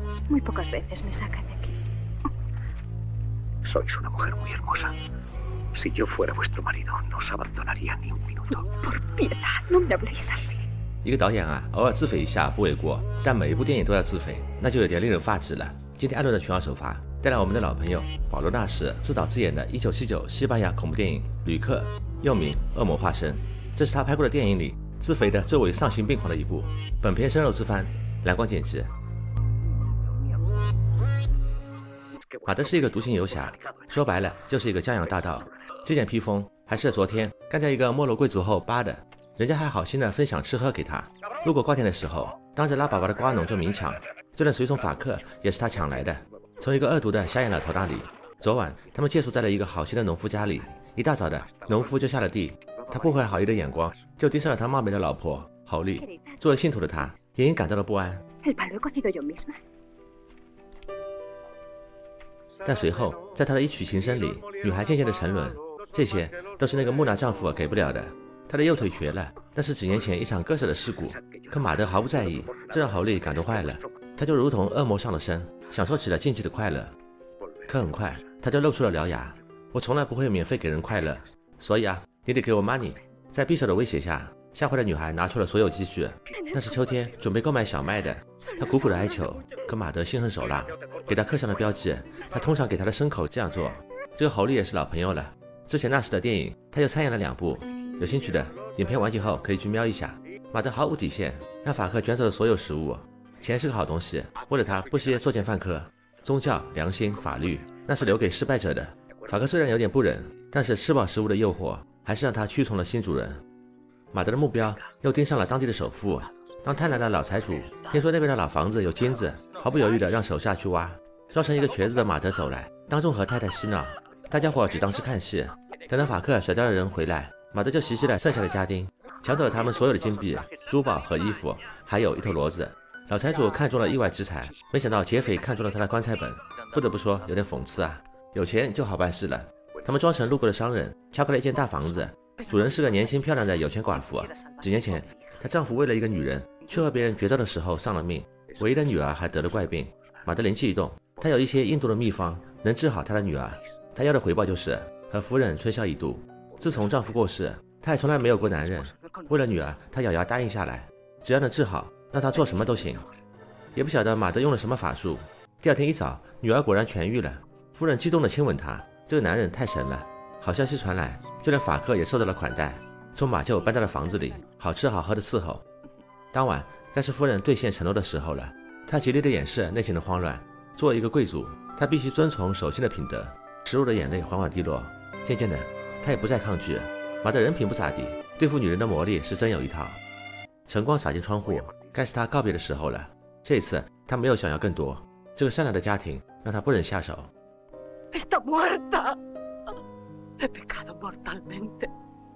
Muy pocas veces me sacan de aquí. Sois una mujer muy hermosa. Si yo fuera vuestro marido, no os abandonaría ni un minuto. Por piedad, no me habléis así. 一个导演啊，偶尔自肥一下不为过，但每一部电影都要自肥，那就有点令人发指了。今天艾伦的全网首发，带来我们的老朋友保罗纳什自导自演的1979西班牙恐怖电影《旅客》，又名《恶魔化身》。这是他拍过的电影里自肥的最为丧心病狂的一部。本片生肉之番，蓝光剪辑。马德是一个独行游侠，说白了就是一个江洋大盗。这件披风还是昨天干掉一个没落贵族后扒的。人家还好心的分享吃喝给他，路过瓜田的时候，当着拉粑粑的瓜农就明抢，就连随从法克也是他抢来的，从一个恶毒的瞎眼老头那里。昨晚他们借宿在了一个好心的农夫家里，一大早的，农夫就下了地，他不怀好意的眼光就盯上了他貌美的老婆侯丽。作为信徒的他，隐隐感到了不安。但随后，在他的一曲琴声里，女孩渐渐的沉沦，这些都是那个木讷丈夫给不了的。他的右腿瘸了，那是几年前一场割舍的事故。可马德毫不在意，这让侯丽感动坏了。他就如同恶魔上了身，享受起了禁忌的快乐。可很快，他就露出了獠牙。我从来不会免费给人快乐，所以啊，你得给我 money。在匕首的威胁下，吓坏的女孩拿出了所有积蓄。那是秋天准备购买小麦的。她苦苦的哀求，可马德心狠手辣，给她刻上了标记。他通常给他的牲口这样做。这个侯丽也是老朋友了，之前那时的电影，他就参演了两部。有兴趣的，影片完结后可以去瞄一下。马德毫无底线，让法克卷走了所有食物。钱是个好东西，为了他不惜作奸犯科。宗教、良心、法律，那是留给失败者的。法克虽然有点不忍，但是吃饱食物的诱惑还是让他屈从了新主人。马德的目标又盯上了当地的首富。当贪婪的老财主听说那边的老房子有金子，毫不犹豫地让手下去挖。装成一个瘸子的马德走来，当众和太太嬉闹。大家伙只当是看戏。等到法克甩掉了人回来。马德就袭击了剩下的家丁，抢走了他们所有的金币、珠宝和衣服，还有一头骡子。老财主看中了意外之财，没想到劫匪看中了他的棺材本。不得不说，有点讽刺啊！有钱就好办事了。他们装成路过的商人，敲开了一间大房子，主人是个年轻漂亮的有钱寡妇。几年前，她丈夫为了一个女人去和别人决斗的时候丧了命，唯一的女儿还得了怪病。马德灵机一动，他有一些印度的秘方能治好他的女儿。他要的回报就是和夫人春宵一度。自从丈夫过世，她也从来没有过男人。为了女儿，她咬牙答应下来，只要能治好，让她做什么都行。也不晓得马德用了什么法术。第二天一早，女儿果然痊愈了。夫人激动地亲吻她，这个男人太神了。好消息传来，就连法克也受到了款待，从马厩搬到了房子里，好吃好喝的伺候。当晚该是夫人兑现承诺的时候了。她极力地掩饰内心的慌乱。作为一个贵族，她必须遵从守信的品德。耻辱的眼泪缓缓滴落，渐渐的。他也不再抗拒，马的人品不咋地，对付女人的魔力是真有一套。晨光洒进窗户，该是他告别的时候了。这一次他没有想要更多，这个善良的家庭让他不忍下手。